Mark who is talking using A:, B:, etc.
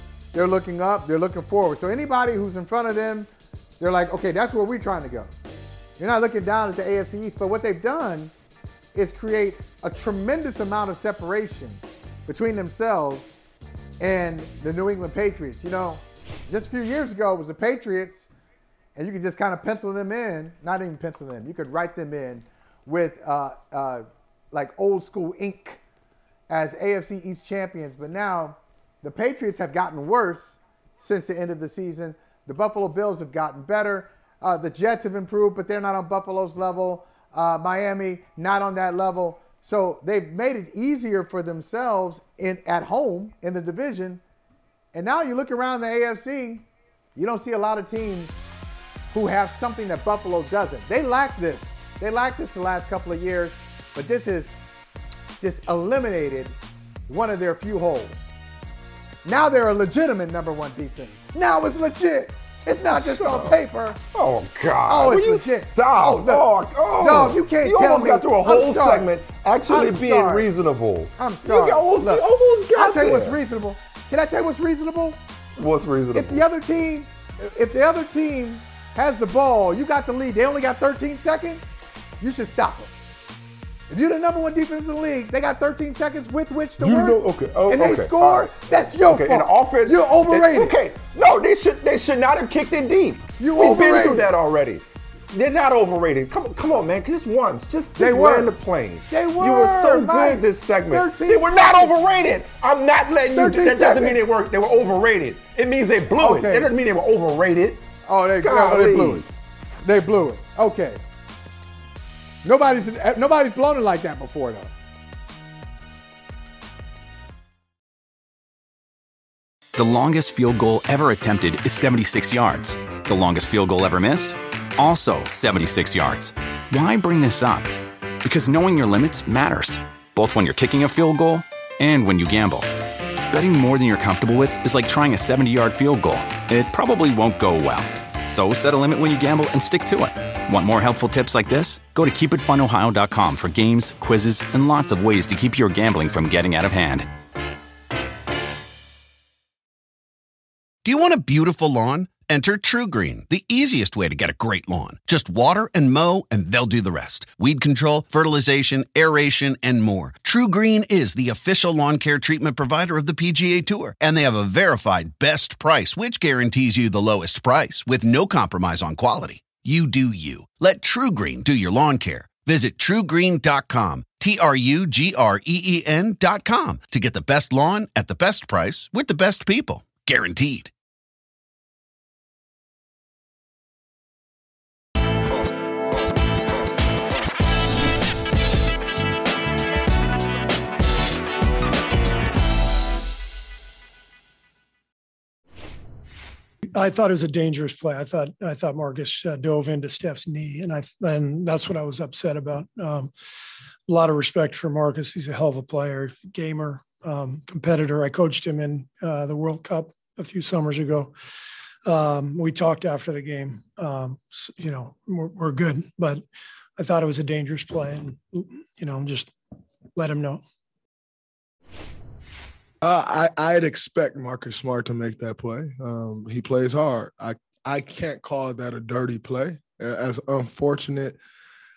A: They're looking up, they're looking forward. So anybody who's in front of them, they're like, okay, that's where we're trying to go. You're not looking down at the AFC East, but what they've done is create a tremendous amount of separation between themselves and the New England Patriots. You know, just a few years ago, it was the Patriots, and you could just kind of pencil them in, not even pencil them, you could write them in with uh, uh, like old school ink as AFC East champions. But now the Patriots have gotten worse since the end of the season. The Buffalo Bills have gotten better. Uh, the Jets have improved, but they're not on Buffalo's level. Uh, Miami, not on that level. So they've made it easier for themselves in at home in the division. And now you look around the AFC, you don't see a lot of teams who have something that Buffalo doesn't. They lack this. They lack this the last couple of years, but this has just eliminated one of their few holes. Now they're a legitimate number one defense. Now it's legit. It's not just on paper.
B: Oh God!
A: Oh, it's
B: you
A: legit.
B: Stop!
A: Oh, look.
B: Oh, oh.
A: No, you can't
B: you
A: tell
B: almost
A: me.
B: got through a whole segment actually
A: I'm
B: being
A: sorry.
B: reasonable.
A: I'm sorry.
B: You almost,
A: Look,
B: you almost got
A: I'll tell you what's reasonable. Can I tell you what's reasonable?
B: What's reasonable?
A: If the other team, if the other team has the ball, you got the lead. They only got 13 seconds. You should stop them. If you're the number one defense in the league, they got 13 seconds with which to
B: You
A: work.
B: know- okay, oh,
A: and they
B: okay,
A: score.
B: right.
A: That's your
B: okay,
A: fault.
B: in the offense,
A: You're overrated.
B: Okay, no, they should they should not have kicked it deep.
A: You
B: We've been through that already. They're not overrated. Come, come on, man. Just once. Just, just
A: They were.
B: land the plane.
A: They were.
B: You were so
A: Mike.
B: good this segment. They were not overrated. I'm not letting you.
A: 13
B: That doesn't
A: seconds.
B: mean they were. They were overrated. It means they blew it.
A: Okay.
B: That doesn't mean they were overrated.
A: Oh, they,
B: Golly.
A: they blew it. They blew it. Okay. Nobody's eh, nobody's blown it like that before though.
C: The longest field goal ever attempted is 76 yards. The longest field goal ever missed? Also 76 yards. Why bring this up? Because knowing your limits matters, both when you're kicking a field goal and when you gamble. Betting more than you're comfortable with is like trying a 70 yard field goal. It probably won't go well. So set a limit when you gamble and stick to it. Want more helpful tips like this? Go to keepitfunohio.com for games, quizzes, and lots of ways to keep your gambling from getting out of hand.
D: Do you want a beautiful lawn? Enter TruGreen, the easiest way to get a great lawn. Just water and mow, and they'll do the rest. Weed control, fertilization, aeration, and more. TruGreen is the official lawn care treatment provider of the PGA Tour, and they have a verified best price, which guarantees you the lowest price with no compromise on quality. You do you. Let TruGreen do your lawn care. Visit trugreen.com, T R U G R E E N.com to get the best lawn at the best price with the best people. Guaranteed.
E: I thought it was a dangerous play. I thought I thought Marcus uh, dove into Steph's knee, and I and that's what I was upset about. Um, a lot of respect for Marcus. He's a hell of a player, gamer, um, competitor. I coached him in uh, the World Cup a few summers ago. Um, we talked after the game. Um, s- you know, we're, we're good, but I thought it was a dangerous play, and you know, just let him know.
F: Uh, I I'd expect Marcus Smart to make that play. Um, he plays hard. I I can't call that a dirty play. As unfortunate